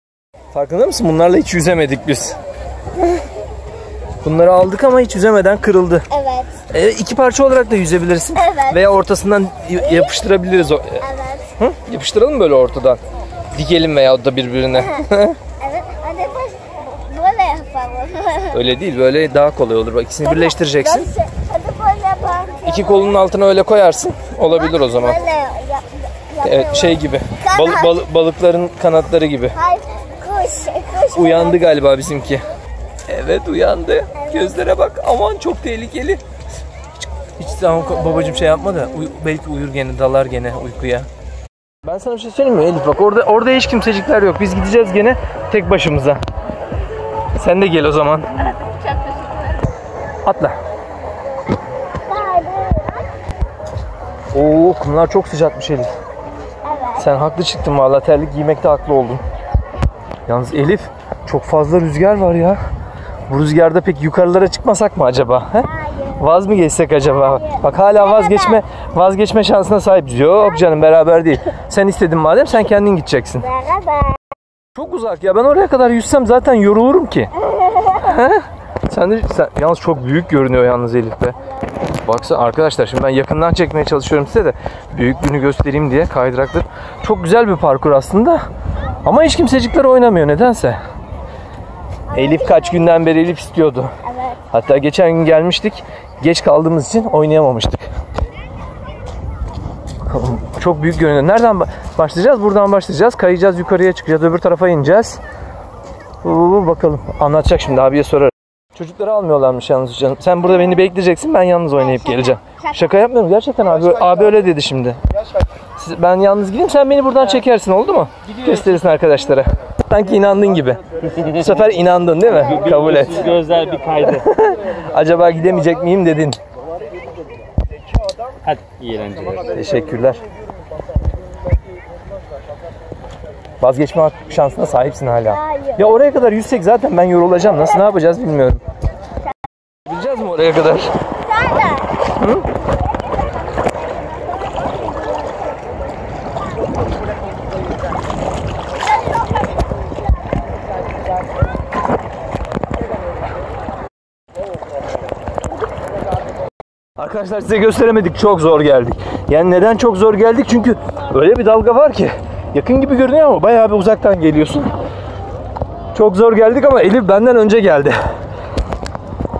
Farkında mısın? Bunlarla hiç yüzemedik biz. Bunları aldık ama hiç yüzemeden kırıldı. Evet. E, iki parça olarak da yüzebilirsin. Evet. Veya ortasından yapıştırabiliriz. o- e, Evet. Hı? Yapıştıralım böyle ortadan. Dikelim veya da birbirine. Evet. Hadi böyle yapalım. öyle değil. Böyle daha kolay olur. Bak ikisini birleştireceksin. Nasıl? Hadi böyle yapalım. İki kolunun altına öyle koyarsın. Olabilir o zaman. Evet şey gibi. Bal- bal- balıkların kanatları gibi. Uyandı galiba bizimki. Evet uyandı. Gözlere bak. Aman çok tehlikeli. Hiç tamam babacım şey yapma da uy- belki uyur gene dalar gene uykuya. Ben sana bir şey söyleyeyim mi Elif bak orada orada hiç kimsecikler yok. Biz gideceğiz gene tek başımıza. Sen de gel o zaman. Atla. Oo kumlar çok sıcakmış Elif. Sen haklı çıktın vallahi terlik giymekte haklı oldun. Yalnız Elif çok fazla rüzgar var ya. Bu rüzgarda pek yukarılara çıkmasak mı acaba? He? Vaz mı geçsek acaba? Bak hala vazgeçme vazgeçme şansına sahibiz. Yok canım beraber değil. Sen istedin madem sen kendin gideceksin. Merhaba. Çok uzak ya ben oraya kadar yüzsem zaten yorulurum ki. He? Sen de sen, yalnız çok büyük görünüyor yalnız Elif be. Baksana arkadaşlar şimdi ben yakından çekmeye çalışıyorum size de büyüklüğünü göstereyim diye kaydıraktır. Çok güzel bir parkur aslında. Ama hiç kimsecikler oynamıyor nedense. Elif kaç günden beri Elif istiyordu. Evet. Hatta geçen gün gelmiştik. Geç kaldığımız için oynayamamıştık. Çok büyük görünüyor. Nereden ba- başlayacağız? Buradan başlayacağız. Kayacağız, yukarıya çıkacağız. Öbür tarafa ineceğiz. Bakalım. Anlatacak şimdi abiye sorarım. Çocukları almıyorlarmış yalnız canım. Sen burada beni bekleyeceksin. Ben yalnız oynayıp geleceğim. Şaka yapmıyorum. Gerçekten abi abi öyle dedi şimdi. Siz- Ben yalnız gideyim sen beni buradan çekersin oldu mu? Gösterirsin arkadaşlara. Sanki inandın gibi. Bu sefer inandın değil mi? Kabul et. Gözler bir kaydı. Acaba gidemeyecek miyim dedin. Hadi iyi eğlenceler. Teşekkürler. Vazgeçme şansına sahipsin hala. Ya oraya kadar yüzsek zaten ben yorulacağım. Nasıl ne yapacağız bilmiyorum. Bileceğiz mi oraya kadar? Nerede? Arkadaşlar size gösteremedik. Çok zor geldik. Yani neden çok zor geldik? Çünkü öyle bir dalga var ki yakın gibi görünüyor ama bayağı bir uzaktan geliyorsun. Çok zor geldik ama Elif benden önce geldi.